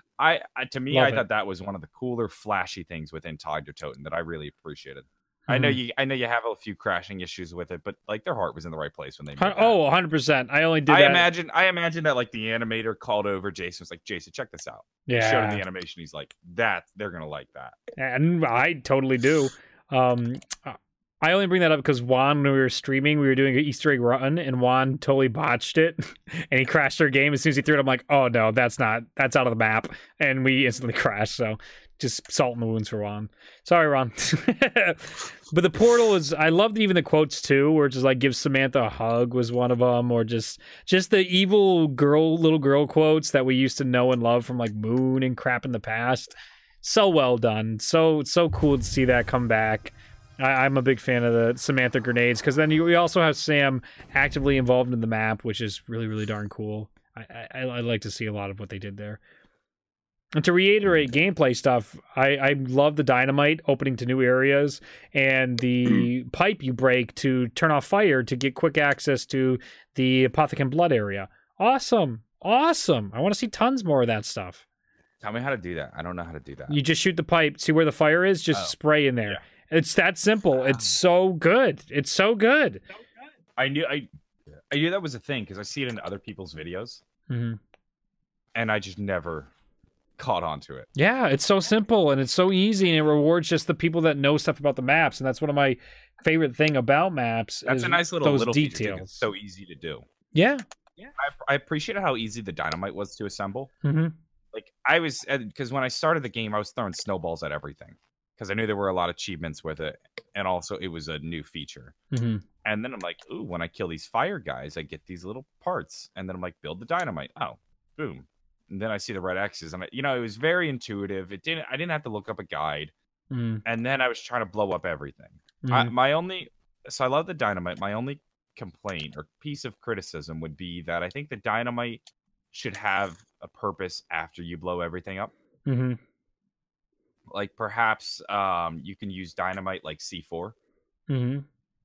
I, I to me, Love I it. thought that was one of the cooler, flashy things within Tog der Toten that I really appreciated. I know Mhm. you, I know you have a few crashing issues with it, but like their heart was in the right place when they. Made Oh, 100 percent. I only did I that. imagine I imagine that like the animator called over Jason was like, Jason, check this out. He Showed him the animation. He's like, that they're gonna like that. and I totally do. Um, I only bring that up because Juan, when we were streaming, we were doing an Easter egg run, and Juan totally botched it, and he crashed our game as soon as he threw it. I'm like, oh no, that's not, that's out of the map, and we instantly crashed. So just salt in the wounds for Ron. Sorry, Ron. but the portal is, I loved even the quotes too, where just like give Samantha a hug was one of them, or just just the evil girl, little girl quotes that we used to know and love from like Moon and crap in the past so well done. So so cool to see that come back. I, I'm a big fan of the Samantha grenades because then you, we also have Sam actively involved in the map, which is really really darn cool. I, I I like to see a lot of what they did there. And to reiterate gameplay stuff, I, I love the dynamite opening to new areas and the pipe you break to turn off fire to get quick access to the Apothecant Blood area. Awesome. Awesome. I want to see tons more of that stuff. Tell me how to do that. I don't know how to do that. You just shoot the pipe, see where the fire is, just Oh, spray in there. yeah. It's that simple. It's so good. It's so good. I knew I I knew that was a thing because I see it in other people's videos, hmm and I just never caught on to it. Yeah, it's so simple and it's so easy, and it rewards just the people that know stuff about the maps. And that's one of my favorite thing about maps. That's is a nice little those little feature, too, 'cause details. It's so easy to do. yeah. I, I appreciate how easy the dynamite was to assemble. hmm Like I was because when I started the game, I was throwing snowballs at everything because I knew there were a lot of achievements with it, and also it was a new feature. hmm And then I'm like, ooh, when I kill these fire guys, I get these little parts. And then I'm like, build the dynamite. Oh, boom. And then I see the red X's. And I, you know, it was very intuitive. It didn't I didn't have to look up a guide. hmm And then I was trying to blow up everything. I, my only so I love the dynamite. My only complaint or piece of criticism would be that I think the dynamite should have a purpose after you blow everything up. hmm Like perhaps um you can use dynamite like C4. hmm